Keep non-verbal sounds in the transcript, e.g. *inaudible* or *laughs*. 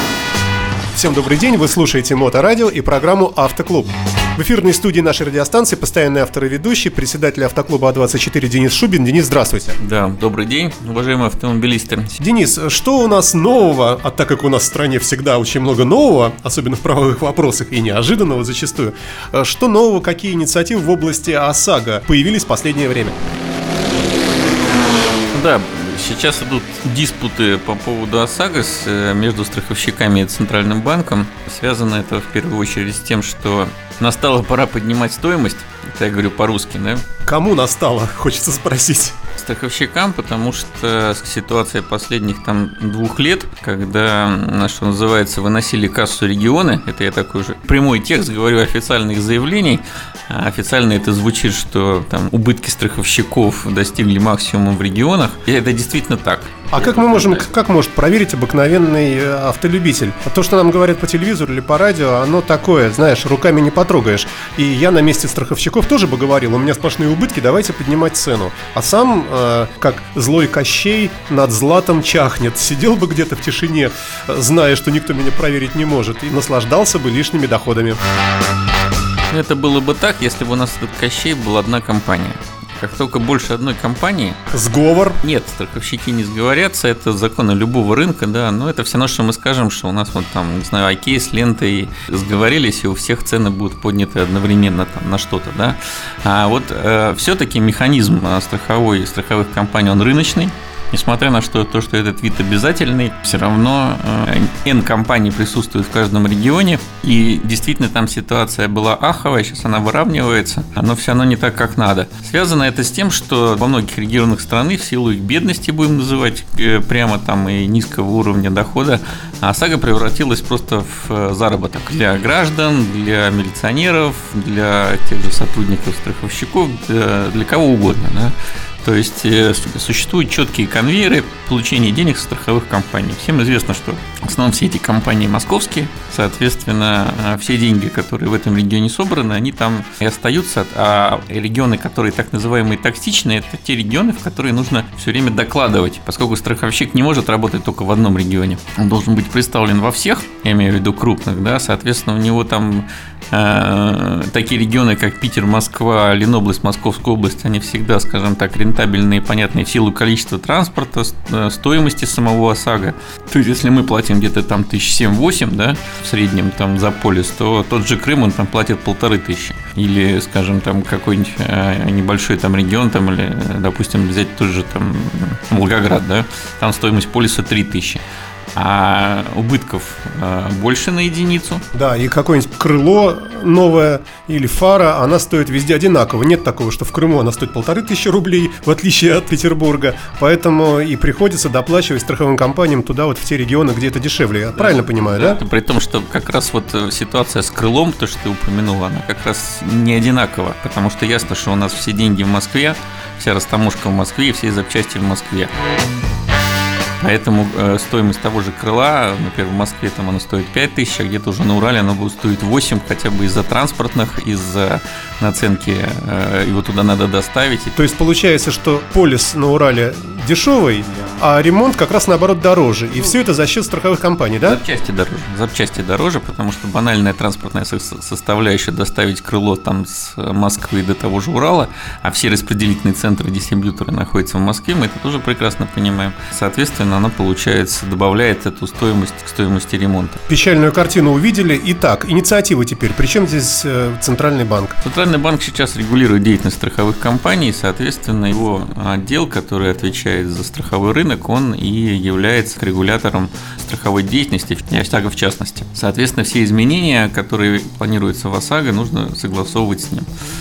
Всем добрый день, вы слушаете Моторадио и программу «Автоклуб». В эфирной студии нашей радиостанции постоянный автор и ведущий, председатель автоклуба А24 Денис Шубин. Денис, здравствуйте. Да, добрый день, уважаемые автомобилисты. Денис, что у нас нового, а так как у нас в стране всегда очень много нового, особенно в правовых вопросах и неожиданного зачастую, что нового, какие инициативы в области ОСАГО появились в последнее время? Да, сейчас идут диспуты по поводу ОСАГО э, между страховщиками и Центральным банком. Связано это в первую очередь с тем, что настала пора поднимать стоимость. Это я говорю по-русски, да? Кому настало, *laughs* хочется спросить. Страховщикам, потому что ситуация последних там двух лет, когда, что называется, выносили кассу регионы, это я такой уже прямой текст говорю официальных заявлений, а официально это звучит, что там убытки страховщиков достигли максимума в регионах, и это действительно так. А как мы можем, как может проверить обыкновенный э, автолюбитель? То, что нам говорят по телевизору или по радио, оно такое, знаешь, руками не потрогаешь. И я на месте страховщиков тоже бы говорил, у меня сплошные убытки, давайте поднимать цену. А сам, э, как злой Кощей, над златом чахнет. Сидел бы где-то в тишине, зная, что никто меня проверить не может, и наслаждался бы лишними доходами. Это было бы так, если бы у нас этот Кощей был одна компания. Как только больше одной компании... Сговор? Нет, страховщики не сговорятся, это законы любого рынка, да, но это все равно, что мы скажем, что у нас вот там, не знаю, окей, с лентой сговорились, и у всех цены будут подняты одновременно там, на что-то, да. А вот э, все-таки механизм э, страховой, страховых компаний, он рыночный, Несмотря на что, то, что этот вид обязательный, все равно э, N компаний присутствует в каждом регионе. И действительно там ситуация была аховая, сейчас она выравнивается, но все равно не так, как надо. Связано это с тем, что во многих регионах страны в силу их бедности, будем называть, э, прямо там и низкого уровня дохода, ОСАГО превратилась просто в э, заработок для граждан, для милиционеров, для тех же сотрудников страховщиков, для, для кого угодно. Да? То есть э, существуют четкие конвейеры получения денег со страховых компаний. Всем известно, что в основном все эти компании московские, соответственно, э, все деньги, которые в этом регионе собраны, они там и остаются, а регионы, которые так называемые токсичные, это те регионы, в которые нужно все время докладывать, поскольку страховщик не может работать только в одном регионе. Он должен быть представлен во всех, я имею в виду крупных, да, соответственно, у него там такие регионы, как Питер, Москва, Ленобласть, Московская область, они всегда, скажем так, рентабельные, понятные в силу количества транспорта, э, стоимости самого ОСАГО. То есть, если мы платим где-то там тысяч семь-восемь, да, в среднем там за полис, то тот же Крым, он там платит полторы тысячи. Или, скажем, там какой-нибудь э, небольшой там регион, там, или, допустим, взять тот же там Волгоград, да, там стоимость полиса три тысячи а убытков э, больше на единицу. Да, и какое-нибудь крыло новое или фара, она стоит везде одинаково. Нет такого, что в Крыму она стоит полторы тысячи рублей, в отличие от Петербурга. Поэтому и приходится доплачивать страховым компаниям туда вот в те регионы, где это дешевле. Я да, правильно понимаю, да? да? При том, что как раз вот э, ситуация с крылом, то, что ты упомянул, она как раз не одинакова. Потому что ясно, что у нас все деньги в Москве, вся растаможка в Москве и все запчасти в Москве. Поэтому э, стоимость того же крыла, например, в Москве там оно стоит 5 тысяч, а где-то уже на Урале оно будет стоить 8, хотя бы из-за транспортных, из-за наценки э, его туда надо доставить. То есть получается, что полис на Урале дешевый, а ремонт как раз наоборот дороже. И все это за счет страховых компаний, да? Запчасти дороже. Запчасти дороже, потому что банальная транспортная составляющая доставить крыло там с Москвы до того же Урала, а все распределительные центры дистрибьюторы находятся в Москве, мы это тоже прекрасно понимаем. Соответственно, она получается добавляет эту стоимость к стоимости ремонта. Печальную картину увидели. Итак, инициатива теперь. Причем здесь э, Центральный банк? Центральный банк сейчас регулирует деятельность страховых компаний, соответственно, его отдел, который отвечает за страховой рынок, он и является регулятором страховой деятельности, ОСАГО в частности. Соответственно, все изменения, которые планируются в ОСАГО, нужно согласовывать с ним.